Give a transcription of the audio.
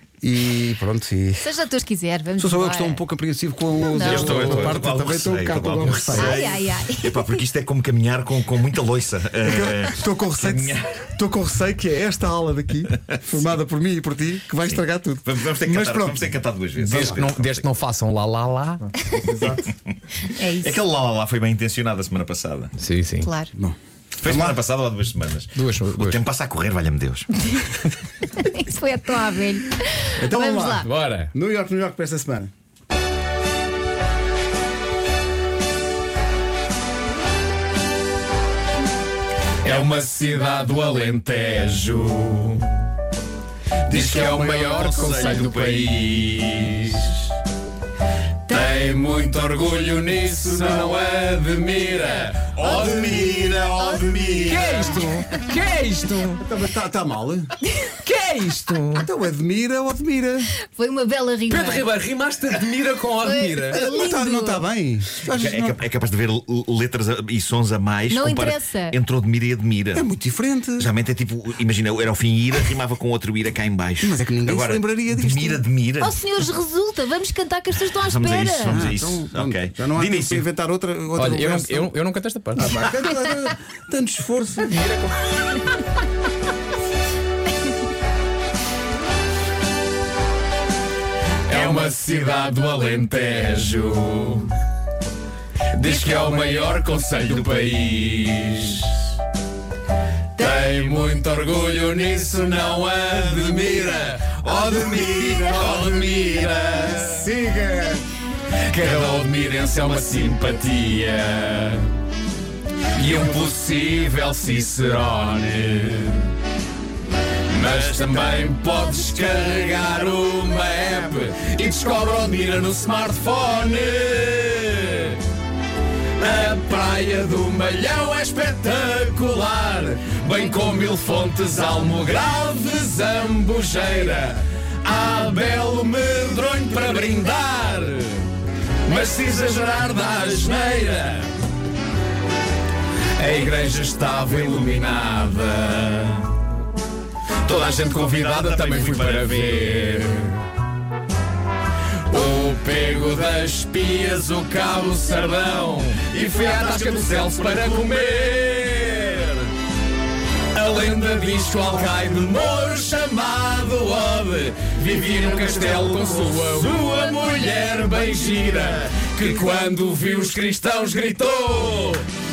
e pronto. E... Seja o que quiser, vamos Sou só eu que embora. estou um pouco apreensivo com os- não. a Eu estou, eu estou, eu parte. estou com Também algum estou um receio, bocado com estou com algum algum receio. receio. Ai, Então, ai, ai. Epá, porque isto é como caminhar com, com muita loiça. Eh, Estou com receio. de- Estou com receio que é esta aula daqui, formada por mim e por ti, que vai estragar tudo. vamos, vamos ter que Mas cantar, pronto. vamos ter que cantar duas vezes. Desde que, não, desde que não façam lá lá lá. É isso, Aquele lá, lá lá foi bem intencionado a semana passada. Sim, sim. claro. Foi semana passada ou há duas semanas? Duas, O duas. tempo passa a correr, valha-me Deus. Isso É foi a tua abelha. Então vamos vamos lá. lá. Bora. New York, New York para esta semana. É uma cidade do Alentejo. Diz que é o maior conselho do país. Tem muito orgulho nisso, não admira. Odmira, Que Odmira. é isto? Que é isto? Está tá, mal? Que é isto? Então admira ou admira? Foi uma bela rima. Pedro Ribeiro, rimaste admira com Foi admira. Não está lindo. bem. É, cap- é capaz de ver l- letras a- e sons a mais. Não compara- interessa. Entre Odmira e Admira. É muito diferente. Geralmente é tipo, imagina, era o fim ira, rimava com outro ira cá em baixo. Mas é que ninguém se Agora, lembraria disto. Admira, admira. Oh, senhores, resulta. Vamos cantar que as pessoas estão à Vamos a isso, espera. vamos a isso. Então, ok. Já não há tempo De para início. inventar outra. outra Olha, eu não, versão. eu, eu não canto esta parte. Pá, que- que- Tanto esforço. É uma cidade do Alentejo. Diz que é o maior conselho do país. Tem muito orgulho nisso, não admira. Oh, Odmira, Odmira. Siga! Cada odmirense é uma simpatia. E um possível Cicerone. Mas também podes carregar uma app e descobre Odmira no smartphone. A praia do Malhão é espetacular, bem como mil fontes, Almograve, Zambujeira. Há belo medronho para brindar, mas se exagerar da asneira. A igreja estava iluminada. Toda a gente convidada também fui para ver. O pego das pias, o cabo sardão. E fui à tasca do Celso para comer. A lenda diz que o alcaide moro chamado Ode vivia num castelo com sua, sua mulher bem gira, que quando viu os cristãos gritou: